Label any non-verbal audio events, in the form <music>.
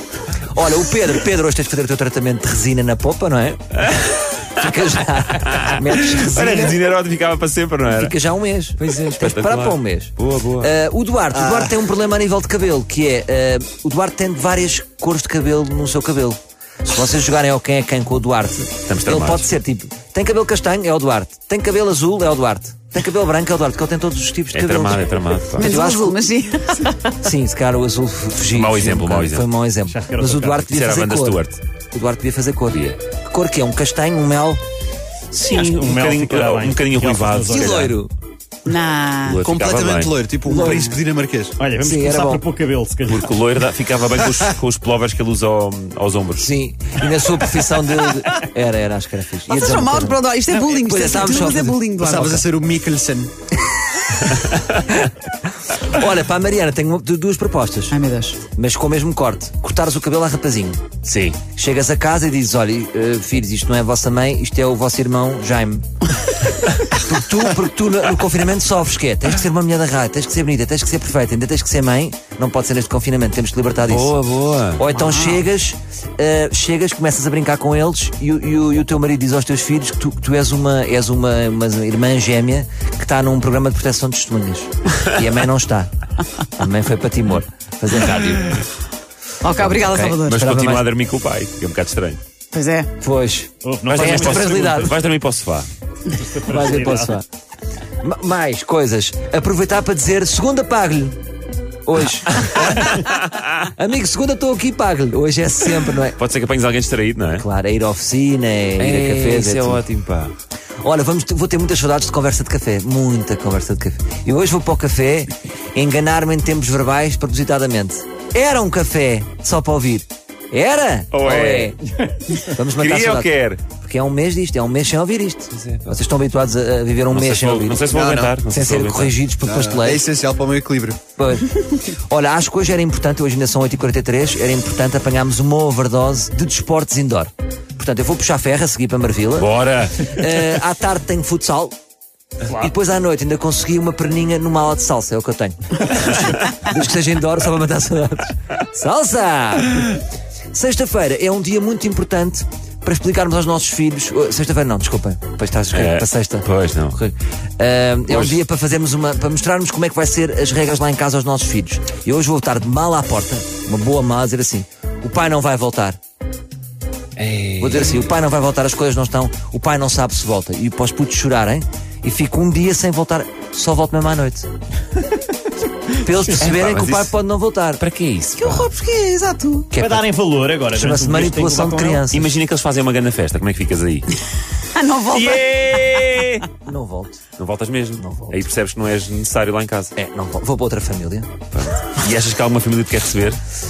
Olha, o Pedro, Pedro, hoje tens de fazer o teu tratamento de resina na popa, não é? Fica já. Metes Olha, a resina. resina erótica ficava para sempre, não era? Fica já um mês. Pois é, tens de parar Espetacular. para um mês. Boa, boa. Ah, o Duarte, o Duarte tem um problema a nível de cabelo, que é ah, o Duarte tem várias cores de cabelo no seu cabelo. Se vocês jogarem ao quem é quem com o Duarte, ele tramados. pode ser tipo: tem cabelo castanho, é o Duarte, tem cabelo azul, é o Duarte, tem cabelo branco, é o Duarte, que ele tem todos os tipos de É cabelo. tramado, é tramado. pá. Mas Menos eu o acho azul, que- mas sim. Sim, se calhar o azul fugiu. Mau fugiu exemplo, um mau bocado. exemplo. Foi um mau exemplo. Mas o Duarte Isso devia era a fazer banda cor. Stuart. O Duarte devia fazer cor. Que cor que é? Um castanho, um mel Sim, um bocadinho um bocadinho ruivado. se e calhar. loiro. Não. Loiro ficava Completamente bem. loiro, tipo um príncipe dinamarquês. Olha, vamos Sim, era começar bom. por pôr cabelo, se calhar. Porque o loiro dá- ficava bem com os, com os plovers que ele usa ao- aos ombros. Sim. E na sua profissão de. de- Era, era, acho que era fixe. Ia Vocês dizer são uma maus, coisa. pronto, olha, isto é bullying. pois, Isto é, estávamos tudo, só a mas é fazer- bullying, Duarte. Passavas a ser o Mikkelsen. Olha, para a Mariana, tenho uma- du- duas propostas. Ai, meu Deus. Mas com o mesmo corte. Cortares o cabelo a rapazinho. Sim. Chegas a casa e dizes: Olha, eh, filhos, isto não é a vossa mãe, isto é o vosso irmão Jaime. Porque tu, porque tu no, no confinamento sofres, que é, tens que ser uma mulher da rádio, tens que ser bonita, tens que ser perfeita, ainda tens que ser mãe, não pode ser neste confinamento, temos que libertar disso. Boa, boa. Ou então chegas, eh, chegas, começas a brincar com eles e, o- e o- e o teu marido diz aos teus filhos que tu, que tu és, uma, és uma, uma irmã gêmea que está num programa de proteção de testemunhas. E a mãe não está. A mãe foi para Timor <laughs> fazer rádio. Ok, obrigada, Ok. Salvador. Mas Esperava continua mais. a dormir com o pai, que é um bocado estranho. Pois é. Pois. Oh, Vais tem dormir esta para o- fragilidade. Vais dormir para o sofá. Vais ver para o sofá. Ma- Mais coisas. Aproveitar para dizer segunda pague-lhe. <laughs> Hoje. Amigo, segunda estou aqui, pague-lhe. Hoje é sempre, não é? Pode ser que apanhes alguém distraído, não é? Claro, é ir à oficina, é ir a cafés, etc. ótimo, pá. Olha, vamos, vou ter muitas saudades de conversa de café. Muita conversa de café. E hoje vou para o café enganar-me em tempos verbais propositadamente. Era um café, só para ouvir. Era? Ou <laughs> é? Vamos matar Queria ou saudades. quer? Porque é um mês disto, é um mês sem ouvir isto. Vocês estão habituados a a viver um Não sei mês se sem vou, ouvir. não sei se vou Não, não. aguentar. Não sei se vou sem ser aguentar. corrigidos por É pasteleiros. essencial para o meu equilíbrio. Pois. Olha, acho que hoje era importante, hoje ainda são 8h43, era importante apanharmos uma overdose de desportos indoor. Portanto, eu vou puxar ferro a seguir para Marvila. Bora! <laughs> Eh, à tarde tenho futsal. E depois à noite ainda consegui uma perninha numa aula de salsa, é o que eu <laughs> tenho. Desde que seja indoor, só para matar saudades. Salsa! Sexta-feira é um dia muito importante para explicarmos aos nossos filhos. oh, Sexta-feira não, desculpem. Depois estás É, para sexta. Pois não. Eh, é um Hoje. dia para fazermos uma. para mostrarmos como é que vai ser as regras lá em casa aos nossos filhos. E hoje vou estar de mal à porta, uma boa má, a dizer assim: o pai não vai voltar. Vou dizer assim: o pai não vai voltar, as coisas não estão, o pai não sabe se volta. E para os putos chorarem, e fico um dia sem voltar, só volto mesmo à noite. para eles perceberem mas que o pai isso- pode não voltar. Para que é isso? Que horror, porque é exato. Que é Para para- darem valor agora. Chama-se durante o mês, tem que levar manipulação de com ele. crianças. Imagina <laughs> que eles fazem uma grande festa, como é que ficas aí? Ah, não volta. Yeah! Não volto. Não voltas mesmo. Não volto. Aí percebes que não és necessário lá em casa. É, não volto. Vou para outra família. E achas que alguma família te quer receber?